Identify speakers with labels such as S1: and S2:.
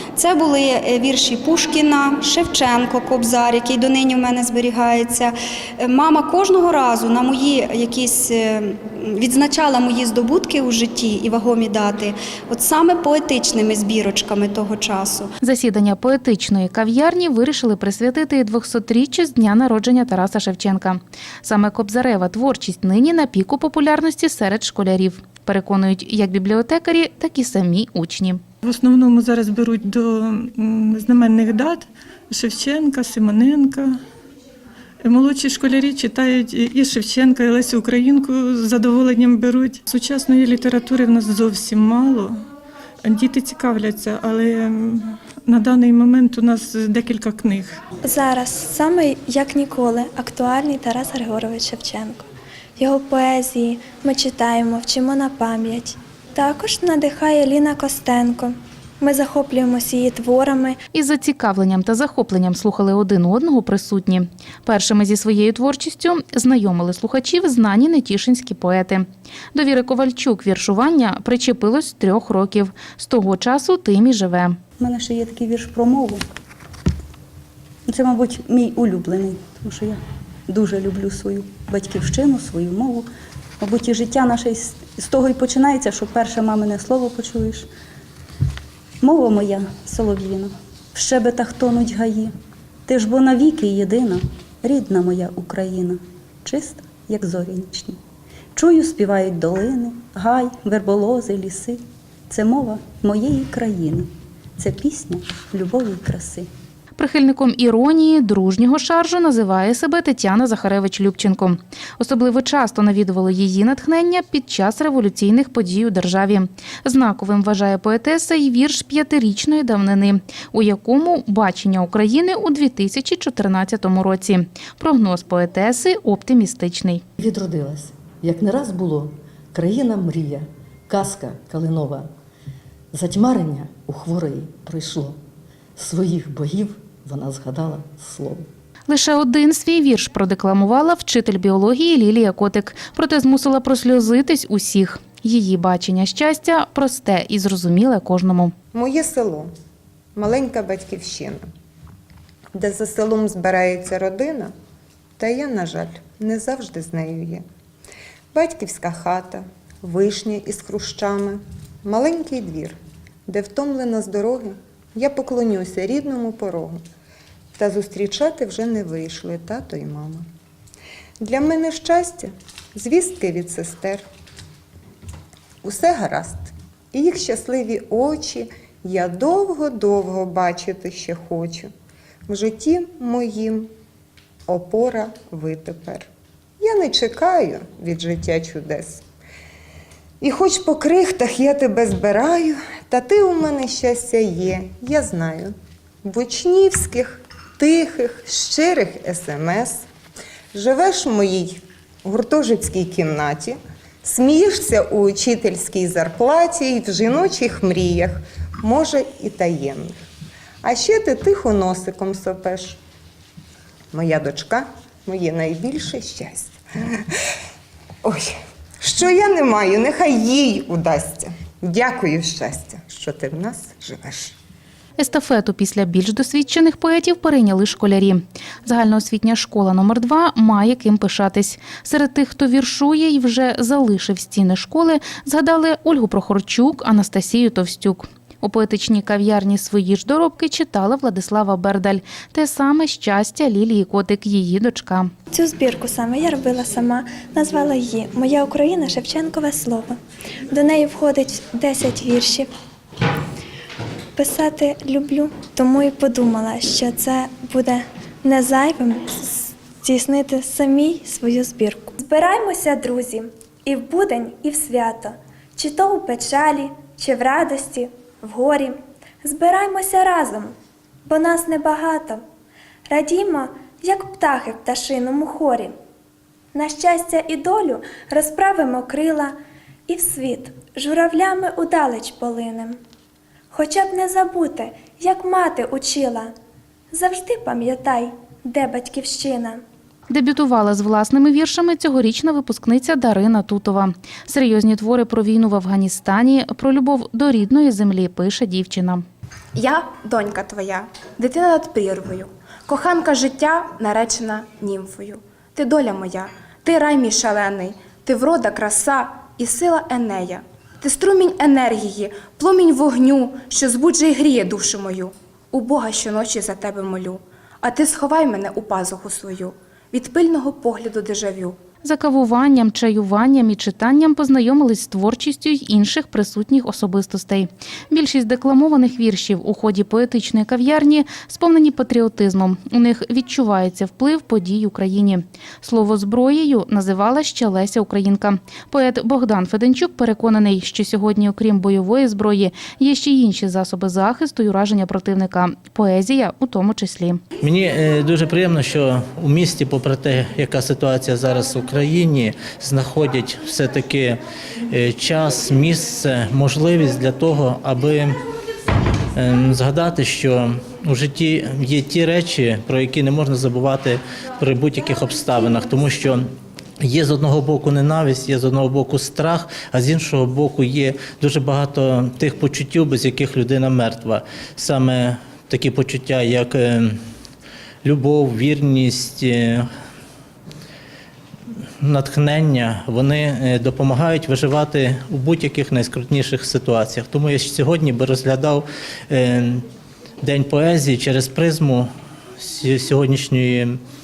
S1: Це були е, вірші Пушкіна, Шевченко, Кобзар, який донині в мене зберігається. Е, Мама кожного разу на мої якісь е, відзначала мої здобутки у житті і вагомі дати, от саме поетичними збірочками того часу.
S2: Засідання поетичної кав'ярні вирішили присвятити 200-річчю з дня народження Тараса Шевченка. Саме Кобзарева творчість нині на піку популярності серед школярів. Переконують як бібліотекарі, так і самі учні.
S3: В основному зараз беруть до знаменних дат Шевченка, Симоненка. Молодші школярі читають і- і Шевченка, і Лесю Українку з задоволенням беруть. Сучасної літератури в нас зовсім мало. Діти цікавляться, але на даний момент у нас декілька книг.
S4: Зараз саме як ніколи актуальний Тарас Григорович Шевченко. Його поезії ми читаємо, вчимо на пам'ять. Також надихає Ліна Костенко. Ми захоплюємося її творами.
S2: Із зацікавленням та захопленням слухали один одного присутні. Першими зі своєю творчістю знайомили слухачів знані нетішинські поети. До Віри Ковальчук віршування причепилось трьох років. З того часу тим і живе.
S5: У мене ще є такий вірш про мову. Це, мабуть, мій улюблений, тому що я дуже люблю свою батьківщину, свою мову. Мабуть, і життя наше з того і починається, що перше мамине слово почуєш. Мова моя, солов'їна, в щебетах тонуть гаї. Ти ж бо навіки єдина, рідна моя Україна, чиста, як зорі нічні. Чую, співають долини, гай, верболози, ліси. Це мова моєї країни, це пісня любові й краси.
S2: Прихильником іронії, дружнього шаржу називає себе Тетяна Захаревич-Любченко. Особливо часто навідували її натхнення під час революційних подій у державі. Знаковим вважає поетеса і вірш п'ятирічної давнини, у якому бачення України у 2014 році. Прогноз поетеси оптимістичний.
S6: Відродилась, як не раз було, країна мрія, казка калинова. Затьмарення у хворої пройшло. Своїх богів вона згадала слово.
S2: Лише один свій вірш продекламувала вчитель біології Лілія Котик, проте змусила просльозитись усіх. Її бачення щастя просте і зрозуміле кожному.
S7: Моє село маленька батьківщина, де за селом збирається родина, та я, на жаль, не завжди з нею є. Батьківська хата, вишня із хрущами, маленький двір, де втомлена з дороги, я поклонюся рідному порогу. Та зустрічати вже не вийшли тато і мама. Для мене щастя, звістки від сестер, Усе гаразд. І їх щасливі очі я довго-довго бачити ще хочу. В житті моїм опора ви тепер. Я не чекаю від життя чудес. І хоч по крихтах я тебе збираю, та ти у мене щастя є, я знаю. В учнівських, тихих, щирих смс живеш в моїй гуртожитській кімнаті, смієшся у учительській зарплаті і в жіночих мріях, може, і таємних. А ще ти тихо носиком сопеш. Моя дочка моє найбільше щастя. Ой, що я не маю, нехай їй удасться. Дякую, щастя, що ти в нас живеш.
S2: Естафету після більш досвідчених поетів перейняли школярі. Загальноосвітня школа номер 2 має ким пишатись. Серед тих, хто віршує і вже залишив стіни школи, згадали Ольгу Прохорчук, Анастасію Товстюк. У поетичній кав'ярні свої ж доробки читала Владислава Бердаль. Те саме щастя Лілії Котик, її дочка.
S4: Цю збірку саме я робила сама, назвала її Моя Україна Шевченкове слово. До неї входить 10 віршів. Писати люблю, тому і подумала, що це буде не зайвим здійснити самій свою збірку. Збираймося, друзі, і в будень, і в свято, чи то у печалі, чи в радості, в горі. Збираймося разом, бо нас небагато. Радімо, як птахи в пташиному хорі. На щастя і долю розправимо крила і в світ журавлями удалеч полинем. Хоча б не забути, як мати учила, завжди пам'ятай, де батьківщина.
S2: Дебютувала з власними віршами цьогорічна випускниця Дарина Тутова. Серйозні твори про війну в Афганістані, про любов до рідної землі пише дівчина.
S8: Я донька твоя, дитина над прірвою, коханка життя, наречена німфою. Ти доля моя, ти рай мій шалений, ти врода, краса і сила Енея. Ти струмінь енергії, пломінь вогню, що збуджує гріє душу мою. У Бога щоночі за тебе молю, а ти сховай мене у пазуху свою від пильного погляду дежавю.
S2: За кавуванням, чаюванням і читанням познайомились з творчістю й інших присутніх особистостей. Більшість декламованих віршів у ході поетичної кав'ярні сповнені патріотизмом. У них відчувається вплив подій Україні. Слово зброєю називала ще Леся Українка. Поет Богдан Феденчук переконаний, що сьогодні, окрім бойової зброї, є ще й інші засоби захисту і ураження противника. Поезія у тому числі.
S9: Мені е, дуже приємно, що у місті, попри те, яка ситуація зараз в Україні, знаходять все-таки е, час, місце, можливість для того, аби ем, згадати, що у житті є ті речі, про які не можна забувати при будь-яких обставинах, тому що. Є з одного боку ненависть, є з одного боку страх, а з іншого боку є дуже багато тих почуттів, без яких людина мертва. Саме такі почуття, як е, любов, вірність, е, натхнення, вони е, допомагають виживати у будь-яких найскрутніших ситуаціях. Тому я сьогодні би розглядав е, День поезії через призму сьогоднішньої